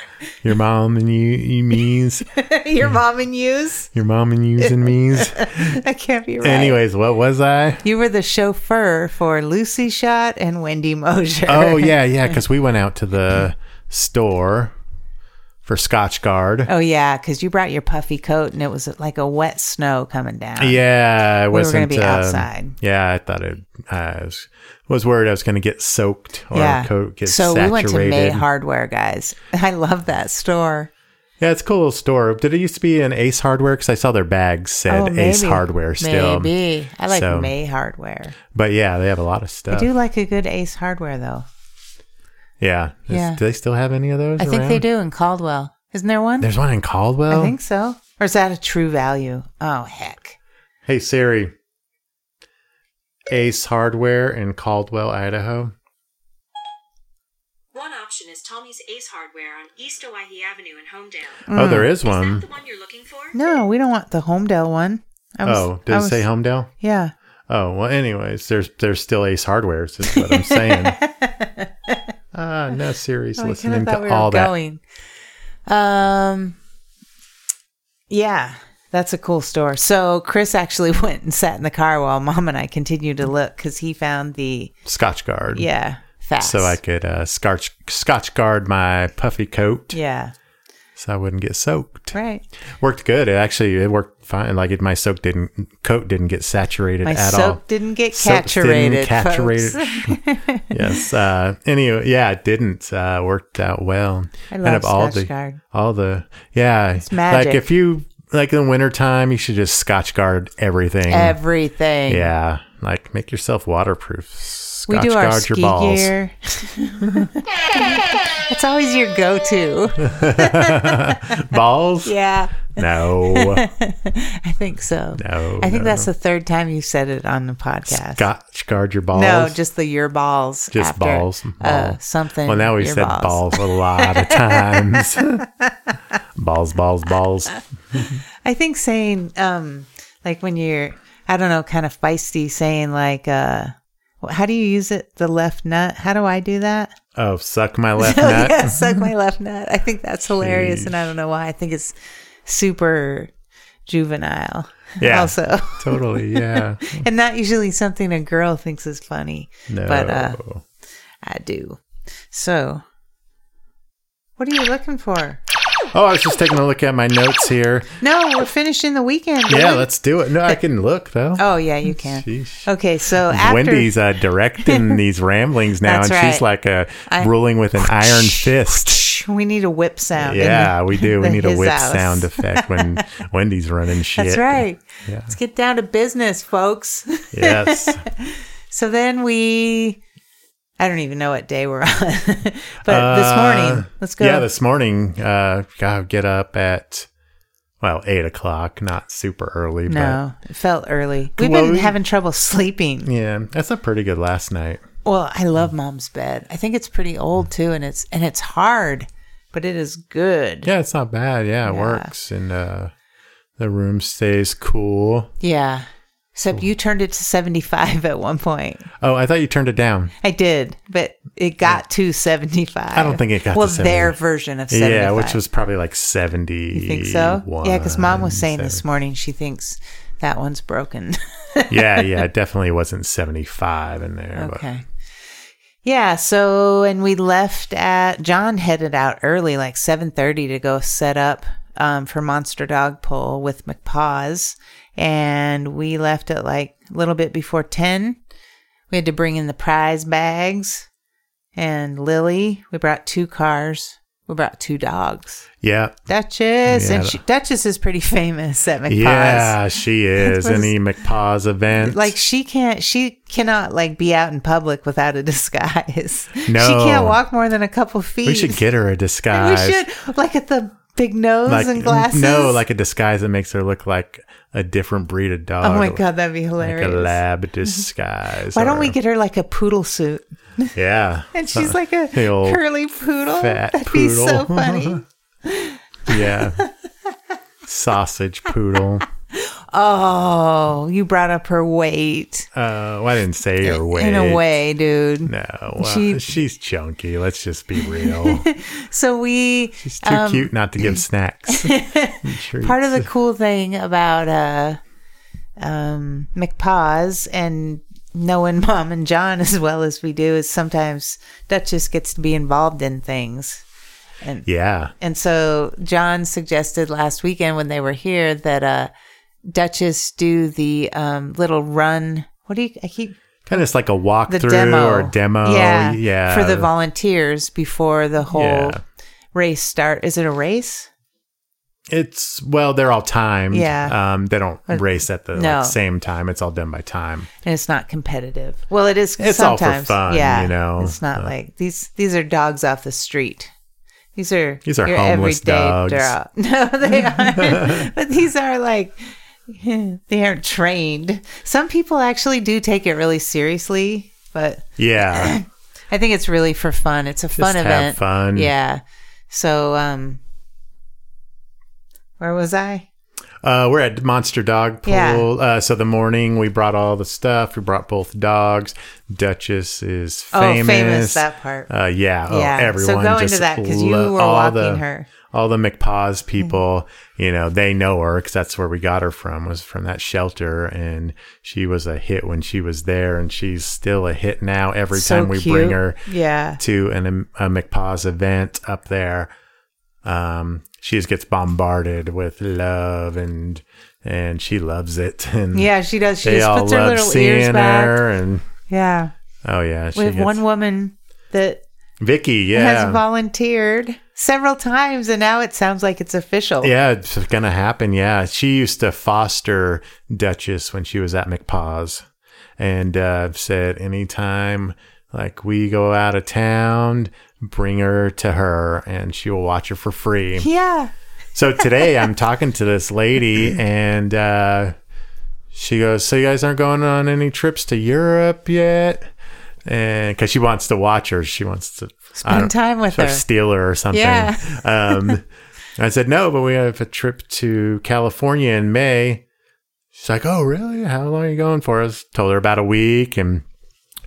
Your mom and you, you me's. Your mom and yous. Your mom and yous and me's. That can't be right. Anyways, what was I? You were the chauffeur for Lucy Shot and Wendy Mosher. Oh yeah, yeah. Because we went out to the store for Scotch Guard. Oh, yeah, because you brought your puffy coat and it was like a wet snow coming down. Yeah, I were gonna wasn't. be uh, outside. Yeah, I thought it. I was, was worried I was going to get soaked or Yeah. coat get so saturated. we went to May Hardware, guys. I love that store. Yeah, it's a cool little store. Did it used to be an Ace Hardware? Because I saw their bags said Oh, Ace maybe. Hardware still. um, Maybe. I like So- May Hardware. But yeah, they have a lot of I stuff. do like a good Ace Hardware, though. Yeah. Is- Yeah. Do they still have any of those? I think they around? do in Caldwell. Isn't there one? There's one in Caldwell. I think so. Or is that a true value? Oh, heck. Hey Siri, Ace Hardware in Caldwell, Idaho. One option is Tommy's Ace Hardware on East Owyhee Avenue in Homedale. Mm. Oh, there is Is one. that the one you're looking for? No, we don't want the Homedale one. I was- oh, did I it was- say Homedale? Yeah. Oh well. Anyways, there's there's still Ace Hardware. Is what I'm saying. Ah, no, Siri's Oh, I kinda listening thought to we were all that. going. Um, yeah, that's a cool store. So Chris actually went and sat in the car while Mom and I continued to look because he found the Scotch guard. yeah fast. So I could uh, scotch scotch guard my puffy coat, yeah so I wouldn't get soaked. right. Worked good. It actually it worked fine. Like it, my soak didn't coat didn't get saturated My at soap all. didn't get Soap saturated. didn't Caturated. caturated. yes. Uh, anyway, yeah, it didn't. Uh, worked out well. I And love of all Scotch the Guard. all the yeah. It's magic. Like if you like in wintertime, you should just Scotch guard everything. Everything. yeah, like make yourself waterproof. We Scotch do our guard ski your balls. gear. it's always your go-to. Balls? Yeah, No, I think so. no. I think no, that's the third time you said it on the podcast. Scotch guard your balls. No, just the your balls. Just after, balls, Uh, ball. something. Well, now we've your said balls. a lot of times. balls, balls, balls. I think saying, um, like when you're, I don't know, kind of feisty, saying like, uh, wh- how do you use it? The left nut. How do I do that? Oh, suck my left Oh, nut. yeah, suck my left nut. I think that's hilarious, and I don't know why. I think it's super juvenile. Yeah. Also, Totally, yeah. and not usually something a girl thinks is funny, No. but uh, I do. So, what are you looking for? oh, I was just taking a look at my notes here. No, we're finishing the weekend. Yeah, dude. let's do it. No, I can look though. Oh yeah, you can. Sheesh. Okay, so after Wendy's uh, directing these ramblings now, That's and she's right. like uh, I- ruling with an iron fist. We need a whip sound. in yeah, the- we do. We the need a his whip house. sound effect when Wendy's running shit. That's right. Yeah. Let's get down to business, folks. Yes. So then we, I don't even know what day we're on, but this Uh, morning, let's go. Yeah, this morning, uh, gotta get up at well eight o'clock. Not super early, no, it felt early. We've Well, been we- having trouble sleeping. but yeah, that's a pretty good last night. Well, I love mom's bed. I think it's pretty old too, and it's and it's hard, but it is good. Yeah, it's not bad. Yeah, it Yeah. works, and uh, the room stays cool. Yeah. Except Hmm. you turned it to seventy five at one point. Oh, I thought you turned it down. I did, but it got to seventy five. Hmm. I don't think it got to well 75. their version of seventy five. Yeah, which was probably like you seventy. think so? Yeah, because mom was saying this morning she thinks that one's broken. yeah, yeah, it definitely wasn't seventy-five in there. Okay. Yeah, so and we left at John headed out early, like seven thirty, to go set up um, for Monster Dog Pull with McPaws, and we left at like a little bit before ten. We had to bring in the prize bags, and Lily. We brought two cars. We brought two dogs. But yeah, Duchess and Yeah. she, Duchess is pretty famous at McPaws. yeah, she is. was- Any McPaws event? Like she can't, she cannot like be out in public without a disguise. No. she can't walk more than a couple feet. we should get her a We disguise. should like at the big nose and glasses. No, like a disguise that makes her look like a different breed of dog. oh my god, that'd be uh, Like hilarious. Mm-hmm. a lab disguise. Why don't we or- get her like a poodle suit? Yeah. And she's like a Uh, the old curly poodle. fat Oh, That'd be poodle. so funny. Yeah. Sausage poodle. Oh, you brought up her weight. Uh, well, I didn't say her weight. In a way, dude. No, well, She- she's chunky. Let's just be real. So we She's too Um, cute not to give snacks. and treats. part of the cool thing about uh um McPaws and knowing mom and John as well as we do is sometimes Duchess gets to be involved in things. yeah. And so John suggested last weekend when they were here that uh Duchess do the um little run what do you I keep Kind of like a the walkthrough demo or demo. yeah, Yeah. for the volunteers before the whole Yeah. race start is it a race It's well, they're all timed. Yeah. Uh, Um, they don't race at the like, no. same time. It's all done by time. and it's not competitive. Well, it is. It's all for sometimes. fun, yeah. you know. It's not Uh, like these. These are dogs off the street. These are These are your homeless dogs. draw. No, they aren't. but these are like they aren't trained. Some people actually do take it really seriously, but Yeah. I think it's really for fun. It's a fun have event. fun. Yeah. So, um, where was I? uh, we're at Monster Dog Pool. Yeah. Uh, so the morning we brought all the stuff. We brought both dogs. Duchess is Oh, famous. famous, that part. Uh, yeah. Oh, Yeah. So Everyone. go into just that, 'cause you lo- were all walking the- her. Mm-hmm. All the McPaws people, you know, they know her because that's where we got her from. Was from that shelter, and she was a hit when she was there, and she's still a hit now. Every So time we cute. bring her, Yeah. to an, um, a McPaws event up there. Um, she just gets bombarded with love and and she loves it. And Yeah, she does. She they just all puts her love little ears seeing back. her. And Yeah. oh yeah, she We have gets- one woman that Vicky. has Yeah, volunteered several times, and now it sounds like it's official. yeah, it's gonna happen. Yeah, she used to foster Duchess when she was at McPaws, and uh, said anytime like we go out of town, bring her to her, and she will watch her for free. Yeah. So today I'm talking to this lady, and uh, she goes, "So you guys aren't going on any trips to Europe yet?" And because she wants to watch her, she wants to I Spend don't- time with or her. steal her or something. Yeah. Um, I said no, but we have a trip to California in May. She's like, "Oh, really? How long are you going for?" I was- told her about a week, and